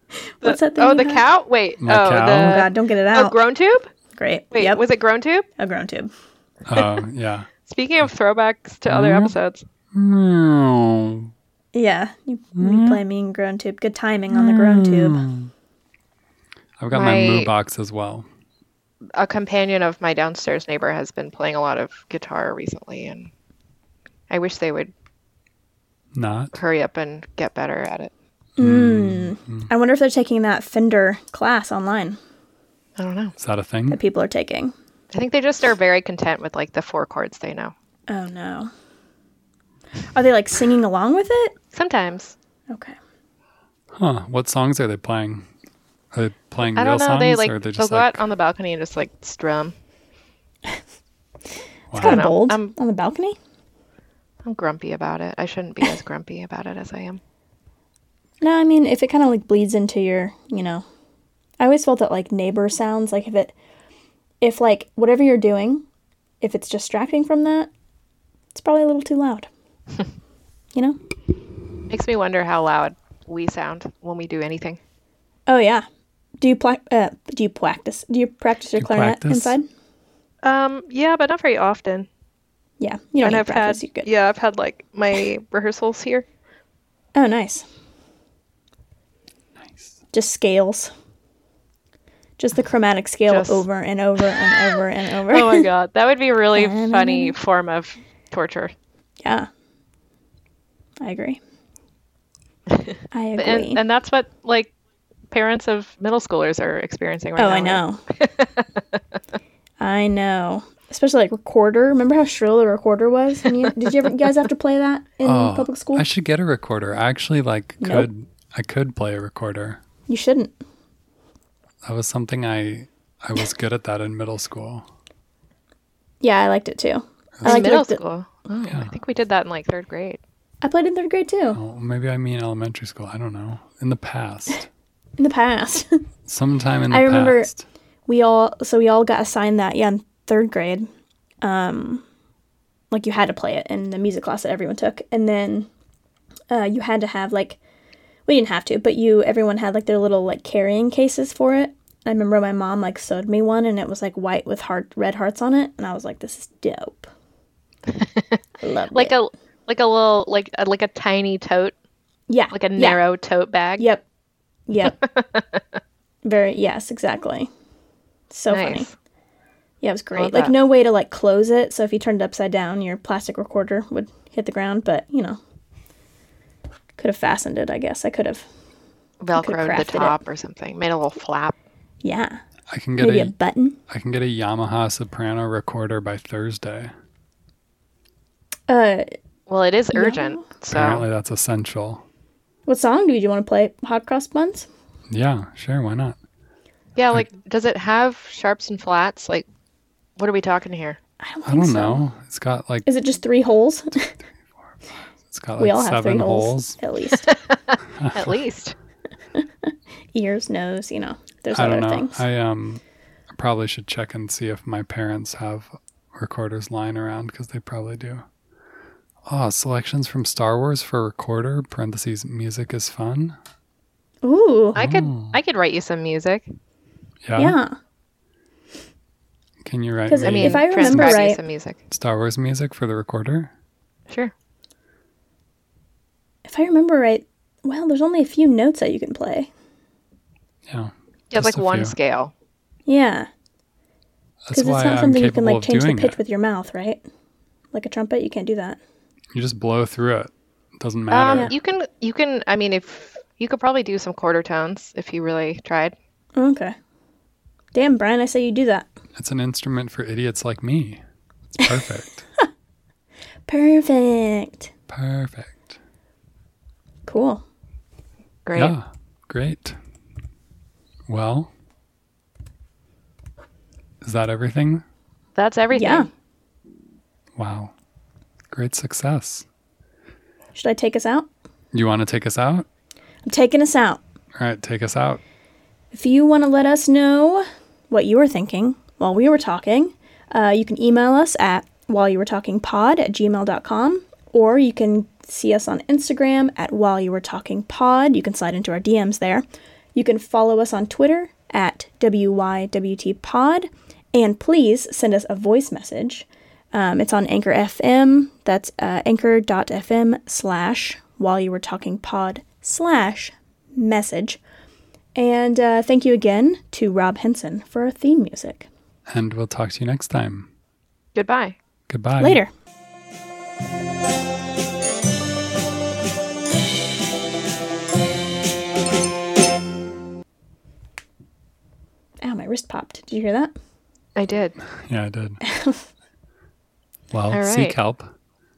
What's that thing? Oh, you the have? cow? Wait. My oh, cow? Oh the god, don't get it oh, out. grown tube? Great. Wait, yep. was it grown tube? a grown tube. Oh, yeah. Speaking of throwbacks to Mm-hmm. other episodes, Meow. Yeah, you, you play mean grown tube. Good timing on the Hmm. grown tube. I've got my, My- moo box as well. a companion of my downstairs neighbor has been playing a lot of guitar recently, and I wish they would Not. hurry up and get better at it. I wonder if they're taking that Fender class online I don't know. Is that a that thing? people are taking. I think they just are very content with like the four chords they know. Oh no. Are they like singing along with it? Sometimes Okay. Huh. What songs are they playing? Are they playing I real don't know. songs They or are like they they'll just go like out on the balcony and just like strum. It's kind know. of bold I'm- on the balcony. I'm grumpy about it. I shouldn't be as grumpy about it as I am. No, I mean if it kind of like bleeds into your, you know. I always felt that like neighbor sounds like if it, if like whatever you're doing, if it's distracting from that, it's probably a little too loud. you know. Makes me wonder how loud we sound when we do anything. Oh yeah. Do you pla- uh, do you practice? Do you practice your you clarinet practice? inside? Um, yeah, but not very often. Yeah, you don't And need I've practice. had You're good. yeah, I've had like my rehearsals here. Oh, nice. just scales. Just the chromatic scale Just- over and over and over and over. Oh my god, that would be a really funny form of torture. Yeah. I agree. I agree. And and that's what like parents of middle schoolers are experiencing right oh, now. I right? know. I know. Especially like recorder. Remember how shrill the recorder was? And you, did you ever you guys have to play that in Oh, public school? I should get a recorder. I actually like Nope. could I could play a recorder. you shouldn't. That was something I I was good at that in middle school. Yeah, I liked it too. I In liked it, middle like, the- school. Oh, I think we did that in like third grade. I played in third grade too. Well, maybe I mean elementary school. I don't know. In the past, In the past. sometime in the I remember- past. we all so we all got assigned that yeah in third grade um like you had to play it in the music class that everyone took and then uh you had to have like we didn't have to but you everyone had like their little like carrying cases for it i remember my mom like sewed me one and it was like white with heart red hearts on it and i was like this is dope I love Like it. a like a little like a, like a tiny tote, yeah like a yeah, narrow tote bag. yep yep very yes exactly so funny nice. Yeah, it was great. Love Like that. no way to like close it, so if you turned it upside down, your plastic recorder would hit the ground. But you know, could have fastened it. I guess I could have. Velcroed the crafted it. top or something. Made a little flap. Yeah, I can get maybe a a button. I can get a Yamaha soprano recorder by Thursday. Uh, Well, it is urgent, so Apparently, that's essential. what song do you want to play? Hot cross buns. Yeah, sure. Why not? yeah. Like, does it have sharps and flats? Like, what are we talking here? I don't I think don't so. know. It's got like Is it just three holes? it's got we all like have three seven holes, holes. at least. At least. Ears, nose. You know, there's I other don't know. things. I um probably should check and see if my parents have recorders lying around because they probably do. Oh, selections from Star Wars for recorder (parentheses music is fun). Ooh, I could Hmm. I could write you some music. Yeah. yeah. Can you write 'Cause, me I mean, If I remember transcribe you right- some music. Star Wars music for the recorder? Sure. If I remember right, well, there's only a few notes that you can play. Yeah. Yeah, Just it's like a one few. scale. Yeah, That's because it's why not I'm something you capable can like of change the doing pitch it. with your mouth, right? Like a trumpet, you can't do that. You just blow through it. Oh, Doesn't Um, matter. you can you can I mean if you could probably do some quarter tones if you really tried. Okay. Damn, Brian, I say you do that. It's an instrument for idiots like me. It's perfect. Perfect. perfect. Cool. Great. Yeah. Great. Well, is that everything? That's everything. Yeah. Wow. Great success. Should I take us out? You want to take us out? I'm taking us out. All right, take us out. If you want to let us know what you were thinking while we were talking, uh, you can email us at while you were talking pod at gmail.com or you can see us on Instagram at while you were talking pod. You can slide into our DMs there. You can follow us on Twitter at WYWT pod and please send us a voice message. Um, it's on Anchor FM. That's uh, anchor.fm slash while you were talking pod slash message. And uh, thank you again to Rob Henson for our theme music. And we'll talk to you next time. Goodbye. Goodbye. Later. Ow, my wrist popped. Did you hear that? I did. Yeah, I did. well, All seek right. help.